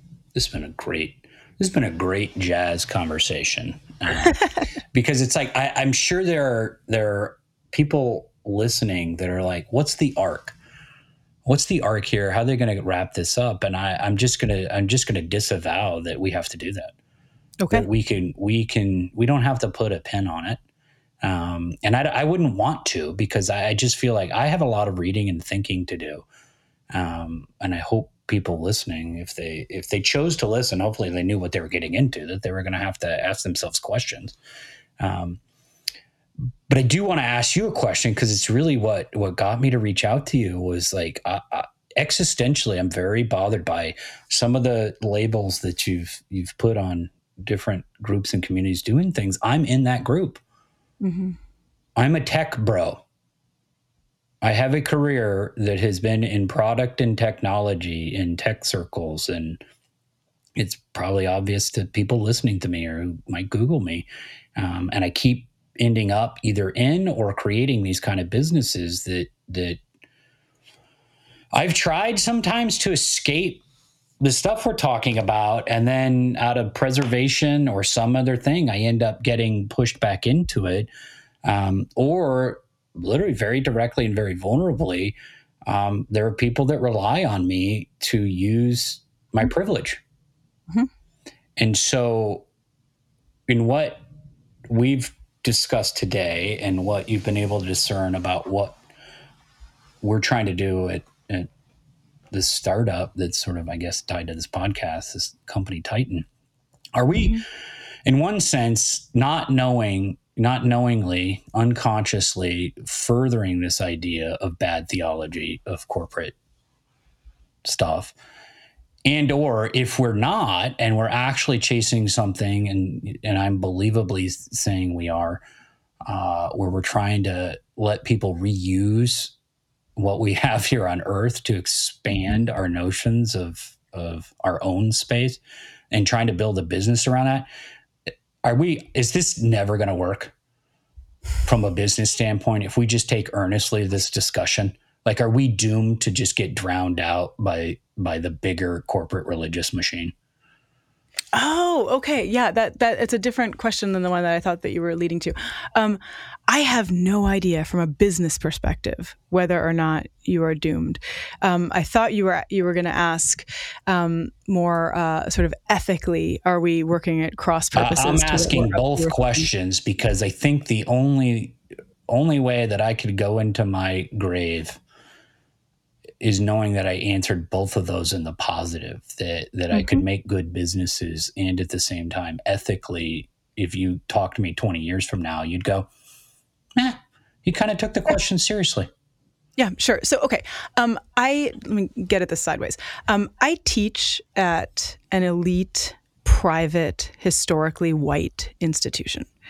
this has been a great this has been a great jazz conversation because it's like I, I'm sure there are there are people listening that are like, "What's the arc? What's the arc here? How are they going to wrap this up?" And I, I'm just gonna I'm just gonna disavow that we have to do that. Okay, that we can we can we don't have to put a pin on it. Um, and I, I wouldn't want to because I, I just feel like I have a lot of reading and thinking to do. Um, and I hope people listening if they if they chose to listen hopefully they knew what they were getting into that they were going to have to ask themselves questions. Um, but i do want to ask you a question because it's really what what got me to reach out to you was like uh, existentially i'm very bothered by some of the labels that you've you've put on different groups and communities doing things. I'm in that group. Mm-hmm. i'm a tech bro I have a career that has been in product and technology in tech circles, and it's probably obvious to people listening to me or who might Google me. Um, and I keep ending up either in or creating these kind of businesses that that I've tried sometimes to escape the stuff we're talking about, and then out of preservation or some other thing, I end up getting pushed back into it. Um, or literally very directly and very vulnerably, um, there are people that rely on me to use my mm-hmm. privilege. Mm-hmm. And so, in what we've discussed today and what you've been able to discern about what we're trying to do at, at this startup that's sort of, I guess, tied to this podcast, this company Titan, are we, mm-hmm. in one sense, not knowing not knowingly, unconsciously furthering this idea of bad theology of corporate stuff. And or if we're not and we're actually chasing something and and I'm believably saying we are uh, where we're trying to let people reuse what we have here on earth to expand our notions of of our own space and trying to build a business around that are we is this never going to work? From a business standpoint if we just take earnestly this discussion like are we doomed to just get drowned out by by the bigger corporate religious machine Oh, okay. Yeah, that that it's a different question than the one that I thought that you were leading to. Um, I have no idea from a business perspective whether or not you are doomed. Um, I thought you were you were going to ask um, more uh, sort of ethically. Are we working at cross purposes? Uh, I'm asking both questions because I think the only only way that I could go into my grave is knowing that I answered both of those in the positive that that mm-hmm. I could mm-hmm. make good businesses and at the same time ethically if you talk to me 20 years from now you'd go eh, you kind of took the question seriously yeah, sure. So, okay, um, I let me get at this sideways. Um, I teach at an elite, private, historically white institution.